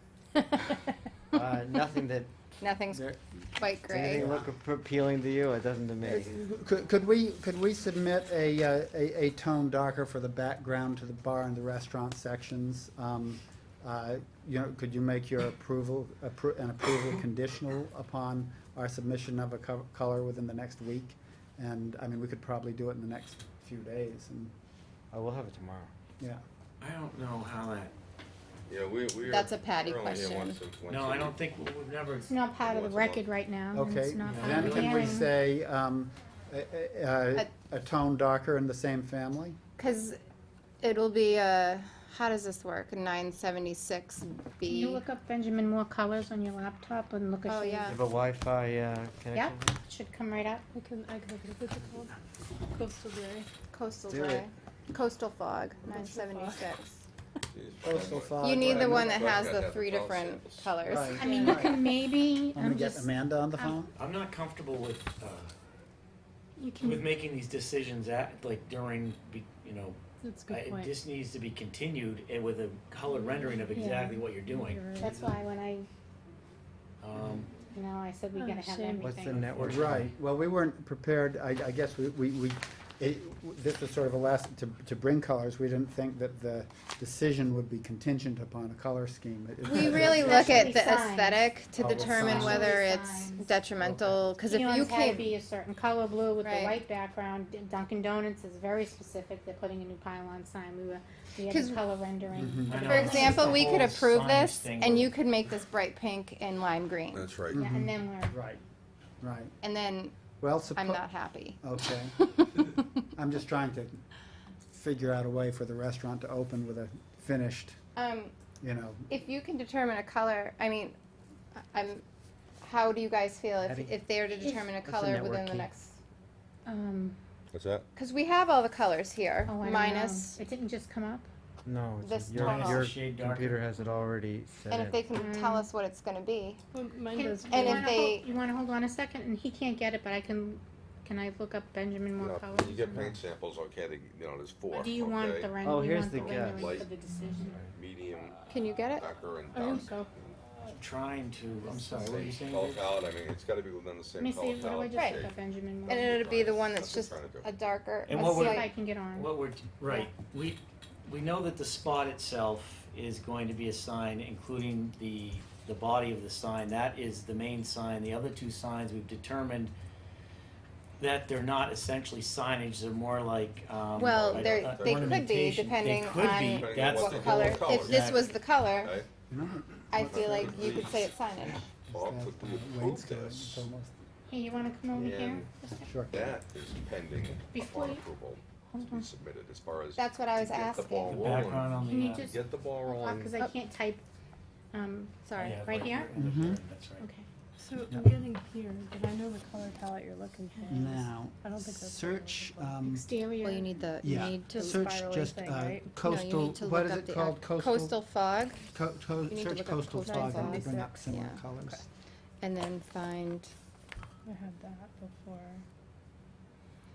there? Uh, nothing that Nothing's there- quite does anything gray. look ap- appealing to you. It doesn't to me. Could, could we, could we submit a, uh, a, a tone darker for the background to the bar and the restaurant sections? Um, uh, You know, could you make your approval, appro- an approval conditional upon our submission of a co- color within the next week? And, I mean, we could probably do it in the next few days, and, I will have it tomorrow. yeah. I don't know how that, Yeah, we, we. That's are- a Patty we're only here question. once a- once no, a I week. don't think, we've never, It's not part of the What's about- record right now. and Okay, it's not Yeah. part then of the can we hearing. say, um, a, a- a- a tone darker in the same family? Because it'll be, uh, how does this work? Nine seventy-six Can B. you look up Benjamin Moore colors on your laptop and look at Oh, your- You yeah. have a Wi-Fi uh, connection. Yeah, should come right up. I can, I can look at the code. Coastal Gray. Coastal Do gray. it. Coastal fog, nine Coastal fog. seventy-six. Jeez, Oh, Coastal Fran, Uh, fog. You need Fran, the one that Fran has had the that three policy. different colors. Right. I mean, you Right. can maybe, I'm gonna I'm get just, Amanda on the I'm- phone. I'm not comfortable with, uh, you with can, making these decisions at, like during, be- you know, That's a I- good point. this needs to be continued and with a colored rendering of Yeah. exactly what you're doing. You're right. that's why when I, Um, you know, I said we gotta have Understand. What's the everything. network? Right, well, we weren't prepared, I, I guess we, we, we, it, this was sort of a last, to, to bring colors, we didn't think that the decision would be contingent upon a color scheme. It- it- We it- really look at Especially the signs. aesthetic to Oh, well, determine signs. whether Especially it's signs. detrimental, cause if know, you it's had to came, Be a certain color blue with Right. a white background. D- Dunkin' Donuts is very specific. They're putting a new pylon sign. We were, we had 'Cause- the color rendering. Mm-hmm. I know, for it's just example, the we could whole approve signage this thing and with- you could make this bright pink and lime green. That's right. Yeah, and then we're, Right, right, And then well, I'm suppo- not happy. okay, I'm just trying to figure out a way for the restaurant to open with a finished, Um, you know, if you can determine a color, I mean, I- I'm, how do you guys feel if, Abby? if they are to determine a What's the color network within the key? next? um, What's that? Cause we have all the colors here, oh, I don't minus, know. It didn't just come up. No, it's- This your, tonal. your Shade darker. computer has it already set and if they in. can Mm. tell us what it's gonna be. Well, mine Can- does. you And if wanna they- hold- you want to hold on a second, and he can't get it, but I can. Can I look up Benjamin Moore No, colors? You get paint samples, okay, they- you know, there's four, Or do you want okay? the render? Oh, you here's want the guess. rendering for Light. the decision. Medium, Can you get it? darker, and I dark. think Oh, so. Trying to, I'm sorry, what were you Same saying? color Dave? palette, I mean, it's gotta be within the Let same me see. color What do I palette. just Right. look up, Benjamin Moore? And Let's it'll be the one that's That's just what I'm trying to a darker, And a what see we're- if I slight, can get on. What we're, right, we, we know that the spot itself is going to be a sign, including the, the body of the sign, that is the main sign, the other two signs, we've determined that they're not essentially signage, they're more like, um. well, like, they're, uh, they could be, ornamentation. depending They could be, on Depending on that's what the what whole color. color If this is. was the color, Okay, you know. I What feel like color you is could say it's signage. Bob that quickly approved uh, wainscot, this. it's almost- Hey, you want to come over here? And Just a- Sure. that is pending Before upon you- approval to Hold be on. submitted as far as. That's what I to was get the asking. ball The rolling. background on the. Can you uh, just Get the ball rolling. because I can't type. Um, Sorry. yeah, right here? in the Mhm. frame, That's right. okay. So I'm getting here, but I know the color palette you're looking for. Now, I don't think that's. what I'm search, looking for. um, Exterior. Well, you need the, you yeah, need to, the search spirally just thing, uh, right? no, you coastal, need to what look is up it the, uh, called, coastal? coastal fog, Co- co- need to search look up coastal coastal fog and fog. bring up similar Yeah. colors. and then find, I had that before.